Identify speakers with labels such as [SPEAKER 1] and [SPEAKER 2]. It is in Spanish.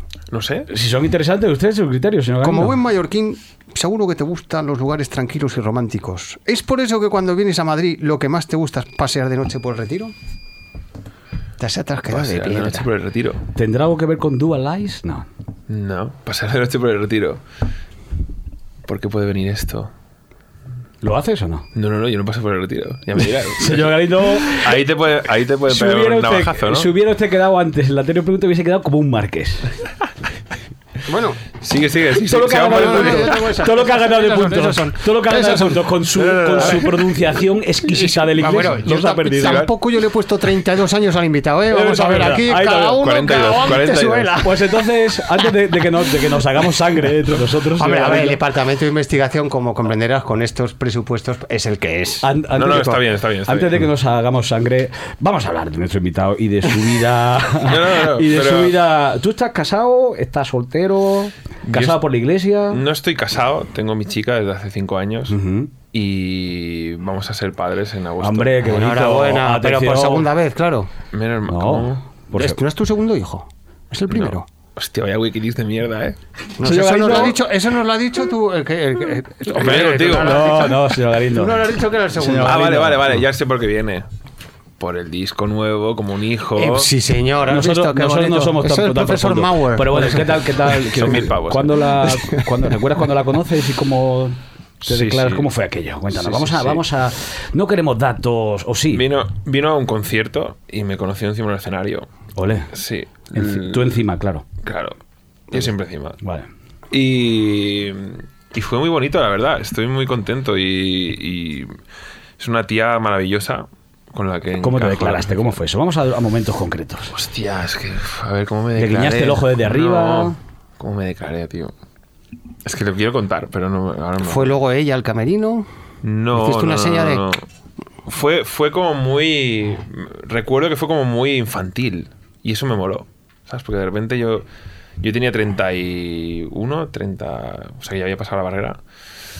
[SPEAKER 1] No sé.
[SPEAKER 2] Si son interesantes ustedes sus criterios, señor
[SPEAKER 3] Como buen
[SPEAKER 2] Galindo.
[SPEAKER 3] mallorquín, seguro que te gustan los lugares tranquilos y románticos. ¿Es por eso que cuando vienes a Madrid lo que más te gusta es pasear de noche por el retiro? Te has atrás quedado de
[SPEAKER 1] Pasar de noche
[SPEAKER 3] piedra.
[SPEAKER 1] por el retiro.
[SPEAKER 2] ¿Tendrá algo que ver con Dual Eyes? No.
[SPEAKER 1] No, pasar de noche por el retiro. ¿Por qué puede venir esto?
[SPEAKER 2] ¿Lo haces o no?
[SPEAKER 1] No, no, no, yo no paso por el retiro. Ya me dirás.
[SPEAKER 2] Señor Galindo,
[SPEAKER 1] ahí te puede, ahí te puede
[SPEAKER 2] si
[SPEAKER 1] pegar
[SPEAKER 2] hubiera,
[SPEAKER 1] un
[SPEAKER 2] usted,
[SPEAKER 1] navajazo, ¿no?
[SPEAKER 2] si hubiera usted quedado antes en la anterior pregunta, hubiese quedado como un marqués.
[SPEAKER 3] Bueno,
[SPEAKER 1] Sigue, sigue, sí, sí,
[SPEAKER 2] Todo lo que
[SPEAKER 1] se
[SPEAKER 2] ha
[SPEAKER 1] va
[SPEAKER 2] ganado
[SPEAKER 1] por el
[SPEAKER 2] de
[SPEAKER 1] retiro.
[SPEAKER 3] yo tengo
[SPEAKER 2] puntos,
[SPEAKER 3] esas.
[SPEAKER 2] todo lo que ha ganado de
[SPEAKER 3] Esas son,
[SPEAKER 2] puntos,
[SPEAKER 3] esas son.
[SPEAKER 2] todo lo que ha ganado de
[SPEAKER 3] Esas son.
[SPEAKER 2] puntos con su, con su pronunciación exquisita del
[SPEAKER 3] Ah,
[SPEAKER 2] inglés,
[SPEAKER 3] bueno, yo
[SPEAKER 2] los ha
[SPEAKER 3] tam-
[SPEAKER 2] perdido. ¿eh?
[SPEAKER 3] tampoco yo le he puesto 32 años al invitado, ¿eh?
[SPEAKER 2] Es
[SPEAKER 3] Vamos a ver
[SPEAKER 2] verdad,
[SPEAKER 3] aquí,
[SPEAKER 2] ahí
[SPEAKER 3] cada
[SPEAKER 2] está,
[SPEAKER 3] uno,
[SPEAKER 1] 42,
[SPEAKER 3] cada uno
[SPEAKER 1] 42.
[SPEAKER 3] te suela.
[SPEAKER 2] Pues entonces, antes de, de que nos, de que nos hagamos sangre entre nosotros, señor
[SPEAKER 3] Hombre, a ver, el
[SPEAKER 2] Galindo,
[SPEAKER 3] departamento de investigación, como comprenderás, con estos presupuestos es el que es.
[SPEAKER 2] an- antes
[SPEAKER 1] no,
[SPEAKER 2] de-
[SPEAKER 1] está bien, está bien, está
[SPEAKER 2] antes de
[SPEAKER 1] bien.
[SPEAKER 2] que nos hagamos sangre, vamos a hablar de nuestro invitado y de su vida.
[SPEAKER 1] no, no,
[SPEAKER 2] y de
[SPEAKER 1] pero-
[SPEAKER 2] su vida. ¿Tú estás casado? ¿Estás soltero? ¿Casado
[SPEAKER 1] Yo-
[SPEAKER 2] por la iglesia?
[SPEAKER 1] No estoy casado, tengo mi chica desde hace cinco años
[SPEAKER 2] Ujú.
[SPEAKER 1] y vamos a ser padres en agosto.
[SPEAKER 2] Hombre, qué bonito.
[SPEAKER 3] Enhorabuena, pero por
[SPEAKER 2] Atención.
[SPEAKER 3] segunda vez, claro.
[SPEAKER 1] menos mal. Oh.
[SPEAKER 2] No. Por
[SPEAKER 3] Es- no es tu segundo hijo, es el primero.
[SPEAKER 1] Hostia, vaya Wikileaks de mierda, eh.
[SPEAKER 3] No,
[SPEAKER 2] Señor
[SPEAKER 3] eso, nos
[SPEAKER 2] Galindo.
[SPEAKER 3] lo ha dicho, eso nos lo ha dicho tú. el que- el que- el-
[SPEAKER 1] Hombre,
[SPEAKER 3] el-
[SPEAKER 1] contigo.
[SPEAKER 3] tú no lo has
[SPEAKER 2] No,
[SPEAKER 3] dicho.
[SPEAKER 2] no, señor Galindo.
[SPEAKER 3] Tú no lo has dicho que era el segundo.
[SPEAKER 2] Señor
[SPEAKER 1] Ah, vale,
[SPEAKER 2] Galindo.
[SPEAKER 1] vale, vale, ya sé por qué viene. Por el disco nuevo, como un hijo.
[SPEAKER 3] Eh, sí, señor. ¿has
[SPEAKER 2] Nosotros,
[SPEAKER 3] visto qué
[SPEAKER 2] nosotros no
[SPEAKER 3] bonito?
[SPEAKER 2] somos
[SPEAKER 3] Eso
[SPEAKER 2] tan,
[SPEAKER 3] es el
[SPEAKER 2] tan
[SPEAKER 3] profesor
[SPEAKER 2] profundos.
[SPEAKER 3] Mauer.
[SPEAKER 2] Pero bueno, ¿qué tal? ¿Qué tal? Quiero
[SPEAKER 1] Son
[SPEAKER 2] decir,
[SPEAKER 1] mil pavos. eh.
[SPEAKER 2] ¿Cuándo la, cuándo, ¿Recuerdas cuando la conoces y cómo te
[SPEAKER 1] Sí,
[SPEAKER 2] declaras?
[SPEAKER 1] sí.
[SPEAKER 2] ¿Cómo fue aquello? Cuéntanos.
[SPEAKER 1] Sí,
[SPEAKER 2] vamos,
[SPEAKER 1] sí,
[SPEAKER 2] a,
[SPEAKER 1] sí.
[SPEAKER 2] vamos a. No queremos datos, o sí.
[SPEAKER 1] Vino, vino a un concierto y me conoció encima del escenario.
[SPEAKER 2] Ole.
[SPEAKER 1] Sí. Mm.
[SPEAKER 2] Enci- tú encima, claro.
[SPEAKER 1] Claro. Yo siempre encima.
[SPEAKER 2] Vale.
[SPEAKER 1] Y, y fue muy bonito, la verdad. Estoy muy contento y, y es una tía maravillosa con la que...
[SPEAKER 2] ¿Cómo te
[SPEAKER 1] encajo.
[SPEAKER 2] declaraste? ¿Cómo fue eso? Vamos a, a momentos concretos.
[SPEAKER 1] Hostia, es que... uf, A ver, ¿cómo me
[SPEAKER 2] ¿Le
[SPEAKER 1] declaré?
[SPEAKER 2] guiñaste el ojo desde arriba?
[SPEAKER 1] No, ¿Cómo me declaré, tío? Es que lo quiero contar, pero no, ahora no.
[SPEAKER 3] Fue luego ella al camerino.
[SPEAKER 1] No,
[SPEAKER 3] hiciste una
[SPEAKER 1] no,
[SPEAKER 3] seña
[SPEAKER 1] no,
[SPEAKER 3] de-
[SPEAKER 1] no. Fue, fue como muy... Recuerdo que fue como muy infantil. Y eso me moló. ¿Sabes? Porque de repente yo... Yo tenía 31, 30... O sea, que ya había pasado la barrera.